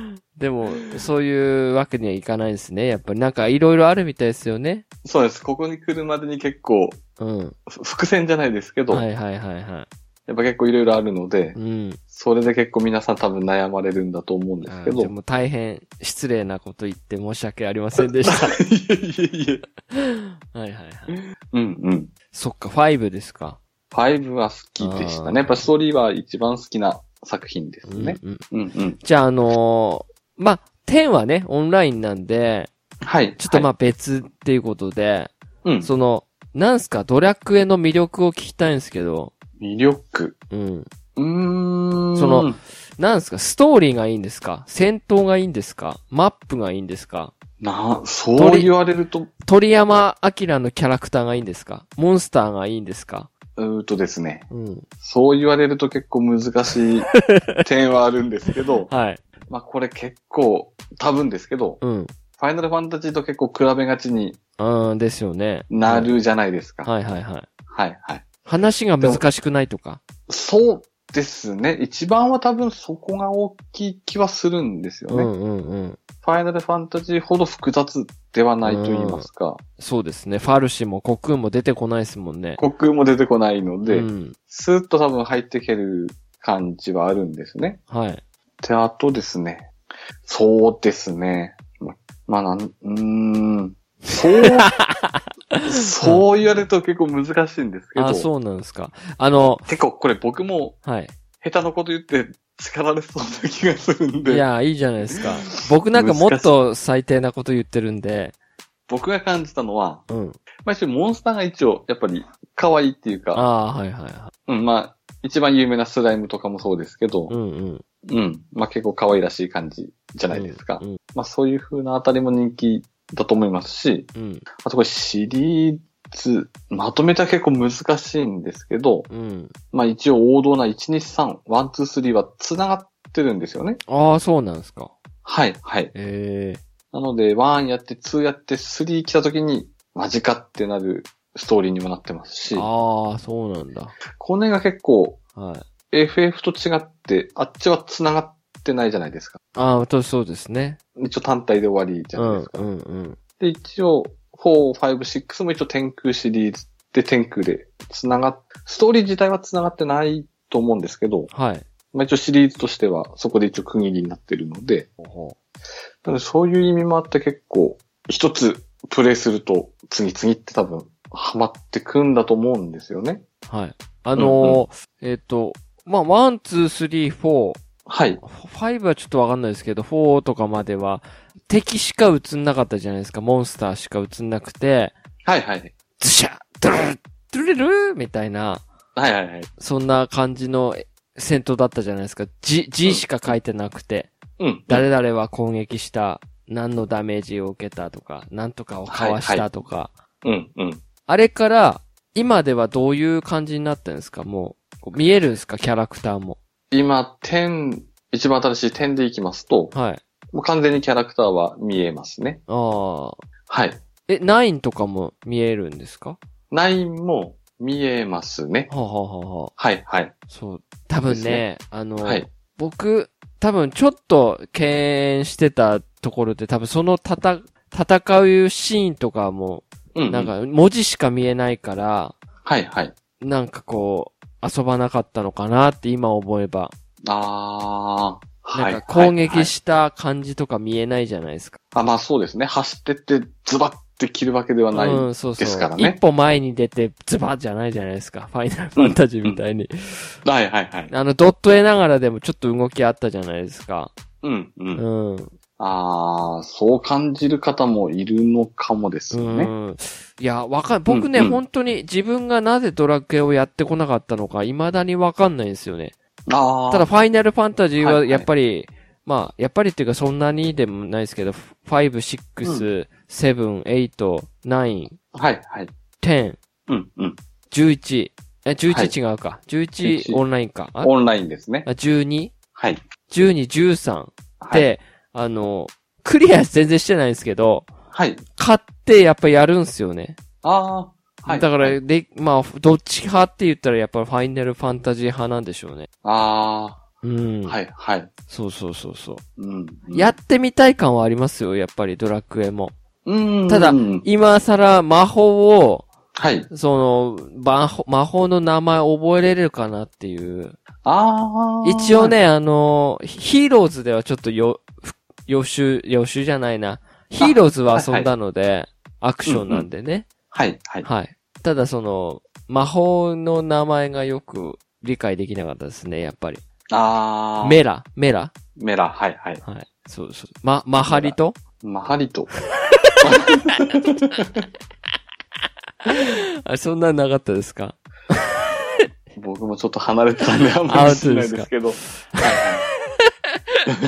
でも、そういうわけにはいかないですね。やっぱりなんかいろいろあるみたいですよね。そうです。ここに来るまでに結構、うん。ふ伏線じゃないですけど、はいはいはいはやっぱ結構いろいろあるので、い。うん。それで結構皆さん多分悩まれるんだと思うんですあけど。でも大変失礼なこと言って申し訳ありませんでした。 はいいえいえいえ。いはいはい。うんうん。そっか、5ですか。 5は好きでしたあーね。やっぱストーリーは一番好きな作品ですね。うんうん、うんうん。じゃああのーまあ、10はね、オンラインなんで、はい。ちょっとまはあ別っていうことで、い、うん。その、なんすか、ドラクエの魅力を聞きたいんですけど、魅力。うん。うーん。その、なんすか、ストーリーがいいんですか戦闘がいいんですかマップがいいんですかな、そう言われると、鳥山明のキャラクターがいいんですかモンスターがいいんですかうーんとですね。うん。そう言われると結構難しい点はあるんですけど、はい。まあこれ結構、多分ですけど、うん。ファイナルファンタジーと結構比べがちにうん、ですよね。なるじゃないですか。はいはいはい。はい、はい。話が難しくないとか。そうですね。一番は多分そこが大きい気はするんですようね。んうんうん。ファイナルファンタジーほど複雑ではないと言いますか。そうですね。ファルシもコクーンも出てこないですもんね。国空も出てこないので、うん。スーッと多分入ってける感じはあるんですね。はい。で、あとですね。そうですね。ま、まあ、なん、うーん。そう、 そう言われると結構難しいんですけど。あ、そうなんですか。あの、結構これ僕もはい。下手なこと言って叱られそうな気がするんいで。や、いいじゃないですか。僕なんかもっと最低なこと言ってるんで。僕が感じたのは、うん。まあ一応モンスターが一応、やっぱり可愛いっていうか、ああー、はいはいはい。うん、まあ、一番有名なスライムとかもそうですけどう、んうん。うん、まあ結構可愛らしい感じじゃないですか。うんまあそういう風なあたりも人気だと思いますし、うん。あとこれシリーズ、まとめたら結構難しいんですけど、うん。まあ一応王道な123、123は繋がってるんですよね。ああ、そうなんですか。はい、はい。えなので、1やって、2やって、3来た時に、マジかってなるストーリーにもなってますえし、ああ、そうなんだ。この辺が結構はい。 FF と違って、あっちは繋がってないじゃないですか。ああ、私そうですね。一応単体で終わりじゃうないんですか。うんうん。で、一応、4、5、6も一応天空シリーズで天空で繋がっ、ストーリー自体は繋がってないと思うんですけど、はい。まあ一応シリーズとしてはそこで一応区切りになってるので、なのでそういう意味もあって結構、一つプレイすると次々って多分、ハマってくんだと思うんですよね。はい。あのーえっ、と、まあ、ワン、ツー、スリー、フォー。はい。ファイブはちょっとわかんないですけど、フォーとかまでは、敵しか映んなかったじゃないですか。モンスターしか映んなくて、はいはい。ズシャドゥルルドゥルルルみたいな、はいはいはい。そんな感じのえ戦闘だったじゃないですか。字、字しか書いてなくて、うん。誰々は攻撃した、何のダメージを受けたとか、何とかをかわしたとか、うんうん。あれから、今ではどういう感じになったんですかもう、こう見えるんですかキャラクターも。今、点、一番新しい点でいきますと、はい。もう完全にキャラクターは見えますね。ああ。はい。え、ナインとかも見えるんですか9も見えますね。はあ、はあはあはあ、はい、はい。そう。多分ね、ですねあの、はい。僕、多分ちょっと敬遠してたところで、多分その戦、戦うシーンとかも、うん、なん、か文字しか見えないから、はい、はい。なんかこう、遊ばなかったのかなって今思えば。あー。は。ないんか攻はい撃した感じとか見えないじゃないですか。あ、まあそうですね。走ってってズバッて切るわけではない。うん、そうそう。ですからね一歩前に出てズバッじゃないじゃないですか。ファイナルファンタジーみたいに。はいはいはい。あの、ドット絵ながらでもちょっと動きあったじゃないですか。うん、う。うんん。あー、そう感じる方もいるのかもですよね。うん。いや、わかん、僕ね、うんうん本当に自分がなぜドラクエをやってこなかったのか、未だにわかんないんですよね。あー。ただ、ファイナルファンタジーはいははいやっぱり、まあ、やっぱりっていうかそんなにでもないですけど、5、6、7、8、9、はいはい。 10、うん、うん。 11、え、はい11違うか。11 11オンラインか。あオンラインですね。あ 12?12、はい。 12 13っはい。て、あの、クリア全然してないんですけど、はい。買ってやっぱやるんすよね。あー。はい。だかはら、い、で、まあ、どっち派って言ったらやっぱりファイナルファンタジー派なんでしょうね。あうん。ー。はいはい。そうそうそうそう。うん。うんやっ、てみたい感はありますよ、やっぱりドラクエも。うん。ただうん今更魔法を、はい。その、魔法魔法の名前覚えれるかなっていう。あー。一応。ね、あの、ヒーローズではちょっとよ、ふ予習、予習じゃないな。ヒーローズは遊んだので、アクションなんでね。はいは い。はい。ただその、魔法の名前がよく理解できなかったですね、やっぱり。あー。メラ、メラメラ、はいはい。はい。そうそう。ま、マハリとマハリと。あ、そんなんなかったですか僕もちょっと離れてたんで、あんまり知らないですけど。はいは